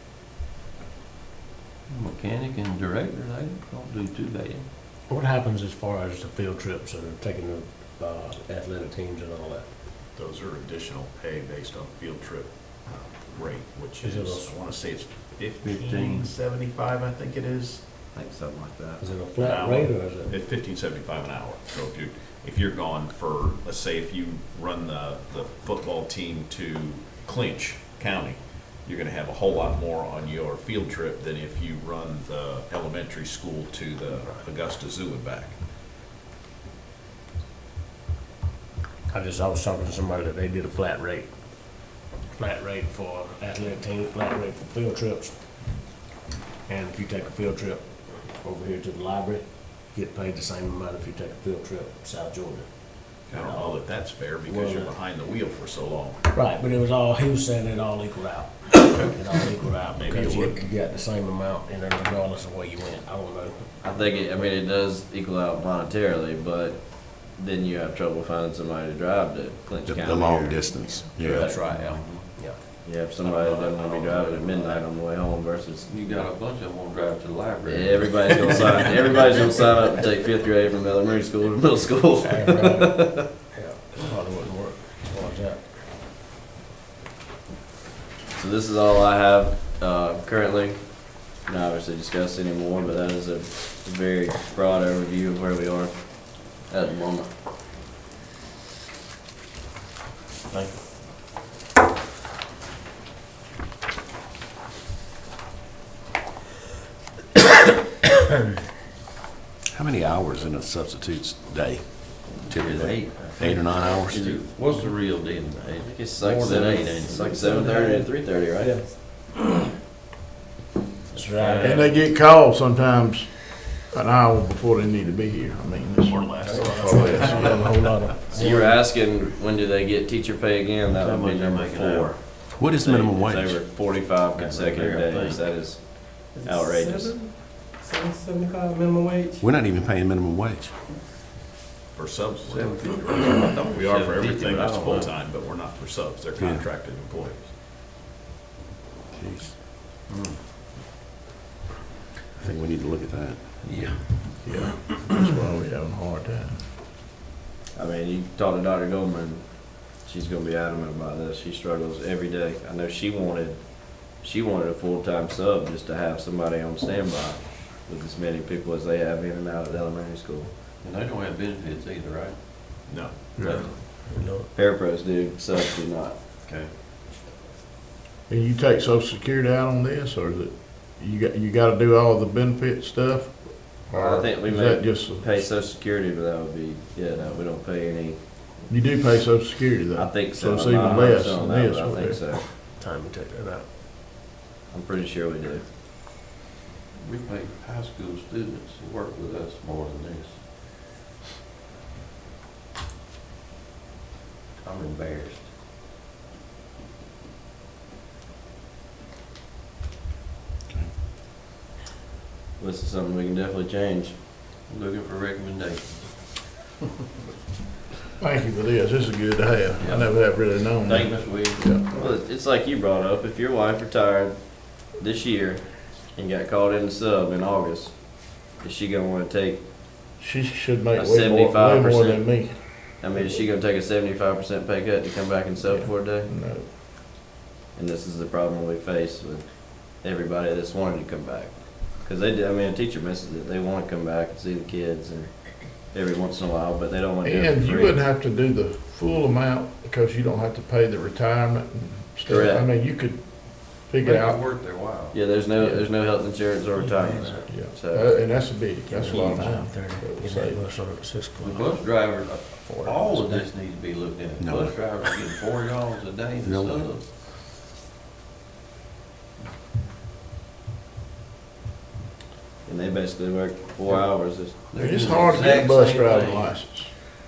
Mechanic and director, they don't do too bad. What happens as far as the field trips and taking the uh, athletic teams and all that? Those are additional pay based on field trip uh, rate, which Is it is, a- I wanna say it's Fifteen. fifteen seventy-five, I think it is. I think something like that. Is it a An flat hour. rate or is it? It's fifteen seventy-five an hour. So if you, if you're gone for, let's say if you run the, the football team to Clinch County, you're gonna have a whole lot more on your field trip than if you run the elementary school to the Augusta Zoo and back. I just, I was talking to somebody that they did a flat rate. Flat rate for athletic teams, flat rate for field trips. And if you take a field trip over here to the library, you get paid the same amount if you take a field trip to South Georgia. I don't know that that's fair because you're Well, uh, behind the wheel for so long. Right, but it was all, he was saying it all equaled out. It all equaled out, Maybe it because you would. you got the same amount, you know, regardless of where you went, I don't know. I think it, I mean it does equal out monetarily, but then you have trouble finding somebody to drive to Clinch The, County. the long or- distance, That's yeah. right. Yeah. Yeah. You have somebody that doesn't want to be driving at midnight on the way home versus You got a bunch of them on drive to the library. everybody's gonna sign. Everybody's gonna sign up and take fifth grade from elementary school to middle school. Yeah, probably wouldn't work as far as that. So this is all I have uh, currently. Not obviously discuss anymore, but that is a very broad overview of where we are at the moment. Thank you. How many hours in a substitute's day? Typically, Eight. eight or nine hours? Is it- What's the real deal? Dave? I think it's like More than seven, eight, ain't it? it's like seven thirty to three thirty, right? Yeah. That's right. And they get called sometimes an hour before they need to be here. I mean, this Or less. Oh, So you were asking, when do they get teacher pay again? That How would be much they number make an hour? four. What is minimum They were wage? forty-five consecutive Yeah, I think. days. That is Is it Outrageous. seven? Seven seventy-five minimum wage? We're not even paying minimum wage. For subs, we're- Seven fifty. I thought we are Seven for fifty, everything but I that's don't know. full-time, but we're not for subs, they're Yeah. contracted employees. Jeez. I think we need to look at that. Yeah. Yeah, that's why we having a hard time. I mean, you talk to Dr. Goldman, she's gonna be adamant about this. She struggles every day. I know she wanted, she wanted a full-time sub just to have somebody on standby with as many people as they have in and out of elementary school. And they don't have benefits either, right? No, Parapros do, subs do not. Okay. And you take social security out on this, or is it, you got, you gotta do all the benefit stuff? Well, I think we Is may- that just, a- Pay social security, but that would be, yeah, no, we don't pay any. you do pay social security I though? think so. So it's I'm not even less 100% on than that, this, but I right think so. Time to take that out. I'm pretty sure we do. We pay high school students who work with us more than this. I'm embarrassed. This is something we can definitely change. Looking for recommendations. Thank you for this, this is good to have. I never have really known Thank you, that. Ms. Williams. Well, it- it's like you brought up, if your wife retired this year and got called in the sub in August, is she gonna wanna take, She should make A way more, way more 75%. than me. I mean, is she gonna take a seventy-five percent pay cut to come back and sub for a day? No. And this is the problem we face with everybody that's wanting to come back. Cause they, do- I mean, a teacher misses it, they wanna come back and see the kids and every once in a while, but they don't wanna do it And you for wouldn't free. have to do the full amount because you don't have to pay the retirement and stuff. Correct. I mean, you could They figure can out, work their while. Yeah, there's no, there's no health insurance or retirement. yeah, So- Uh, and that's a big, that's a lot of money. Five thirty, It would get that save. bus on at six The o'clock. bus drivers, Four all of hours a day. this needs to be looked at. No. Bus drivers are getting four dollars a day and Really? stuff. And they basically work four hours, it's It's hard to get a bus driving license.